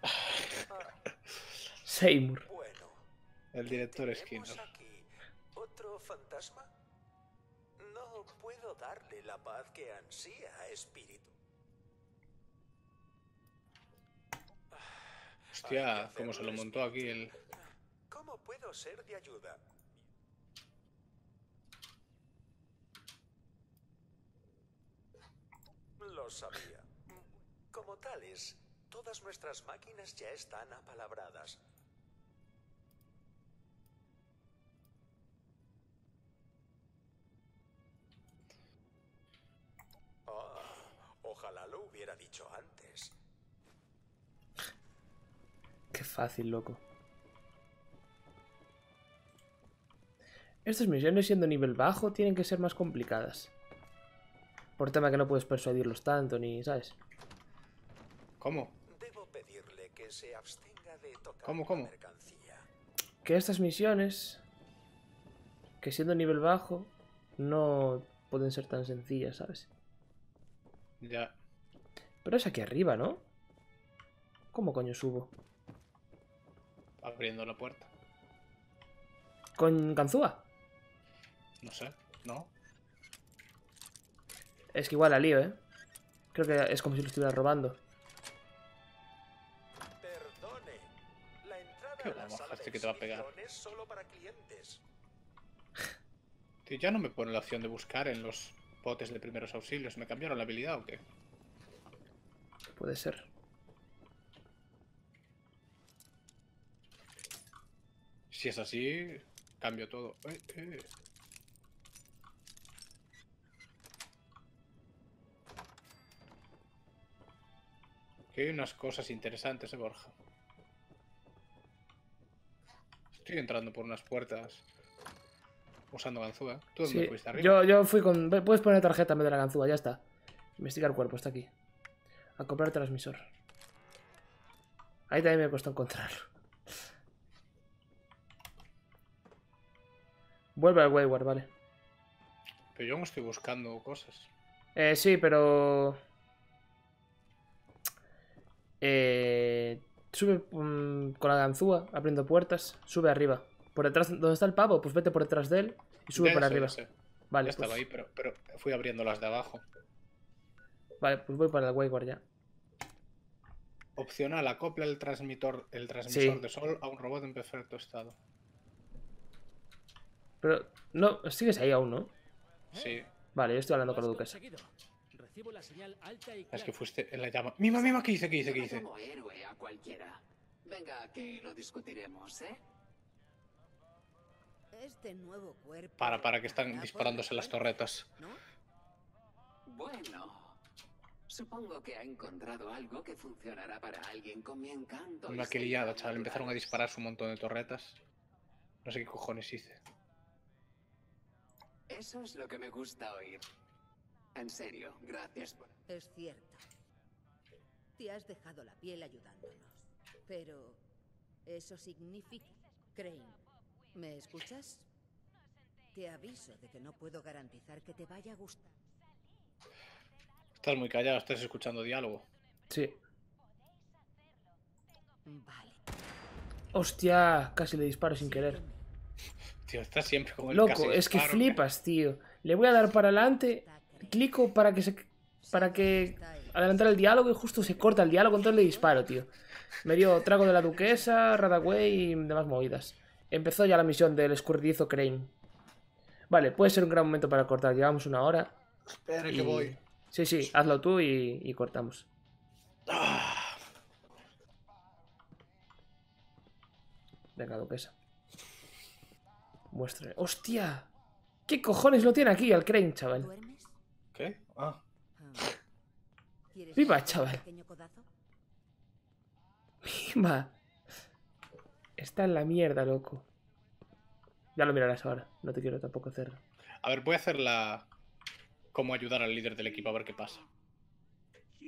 Seymour. Bueno, El director ¿tenemos Skinner. aquí otro fantasma? No puedo darle la paz que ansía, espíritu. Hostia, cómo se lo montó aquí el. ¿Cómo puedo ser de ayuda? Lo sabía. Como tales, todas nuestras máquinas ya están apalabradas. Hubiera dicho antes. Qué fácil, loco. Estas misiones siendo nivel bajo tienen que ser más complicadas. Por tema que no puedes persuadirlos tanto, ni, ¿sabes? ¿Cómo? Debo pedirle que se abstenga de tocar ¿Cómo, la cómo? mercancía. Que estas misiones, que siendo nivel bajo, no pueden ser tan sencillas, ¿sabes? Ya. Pero es aquí arriba, ¿no? ¿Cómo coño subo? Abriendo la puerta. ¿Con Ganzúa? No sé. ¿No? Es que igual la lío, ¿eh? Creo que es como si lo estuviera robando. Perdone. La entrada Qué a la sala este que te va a pegar. exhibición es solo para clientes. Tío, ya no me pone la opción de buscar en los botes de primeros auxilios. ¿Me cambiaron la habilidad o qué? Puede ser. Si es así, cambio todo. Eh, eh. Hay unas cosas interesantes, eh, Borja. Estoy entrando por unas puertas usando ganzúa. ¿Tú dónde Sí, fuiste arriba? yo, yo fui con... Puedes poner tarjeta en vez de la ganzúa, ya está. Investigar cuerpo, está aquí. A comprar transmisor. Ahí también me costó encontrarlo. Vuelve al Wayward, vale. Pero yo no estoy buscando cosas. Eh, sí, pero... Eh, sube mm, con la ganzúa, abriendo puertas. Sube arriba. Por detrás, ¿dónde está el pavo? Pues vete por detrás de él y sube sé, arriba. Vale, ya estaba pues, ahí, pero, pero fui abriendo las de abajo. vale, pues voy para el Wayward ya. Opcional, acopla el transmisor, el transmisor Sí. de sol a un robot en perfecto estado. Pero, no, sigues ahí aún, ¿no? Sí, Vale, yo estoy hablando Lo con la duquesa. conseguido. Recibo la señal alta y es que fuiste en la llama. Mima, mima, ¿qué hice? ¿Qué hice? ¿Qué hice? como héroe a cualquiera. Venga, que lo discutiremos, ¿eh? Este nuevo cuerpo. Para, para, que están disparándose las torretas. ¿no? Bueno. Supongo que ha encontrado algo que funcionará para alguien con mi encanto. Una que liada, chaval. Empezaron a dispararse un montón de torretas. No sé qué cojones hice. Eso es lo que me gusta oír. En serio, gracias por... Es cierto. Te has dejado la piel ayudándonos. Pero eso significa... Crane, ¿me escuchas? Te aviso de que no puedo garantizar que te vaya a gustar. Estás muy callado, estás escuchando diálogo. Sí. Vale. Hostia, casi le disparo sin querer. Tío, estás siempre con el Loco, casi es que disparo. flipas, tío. Le voy a dar para adelante, clico para que se para que adelantar el diálogo y justo se corta el diálogo, entonces le disparo, tío. Me dio trago de la duquesa, Radaway y demás movidas. Empezó ya la misión del escurridizo Crane. Vale, puede ser un gran momento para cortar. Llevamos una hora. Espera y- que voy. Sí, sí, hazlo tú y, y cortamos. Venga, duquesa. Muestre. ¡Hostia! ¿Qué cojones lo tiene aquí al Crane, chaval? ¿Qué? Ah, Ah. ¿Quieres Viva, chaval. pequeño codazo? Va. Está en la mierda, loco. Ya lo mirarás ahora. No te quiero tampoco hacer. a ver, voy a hacer la. Cómo ayudar al líder del equipo a ver qué pasa.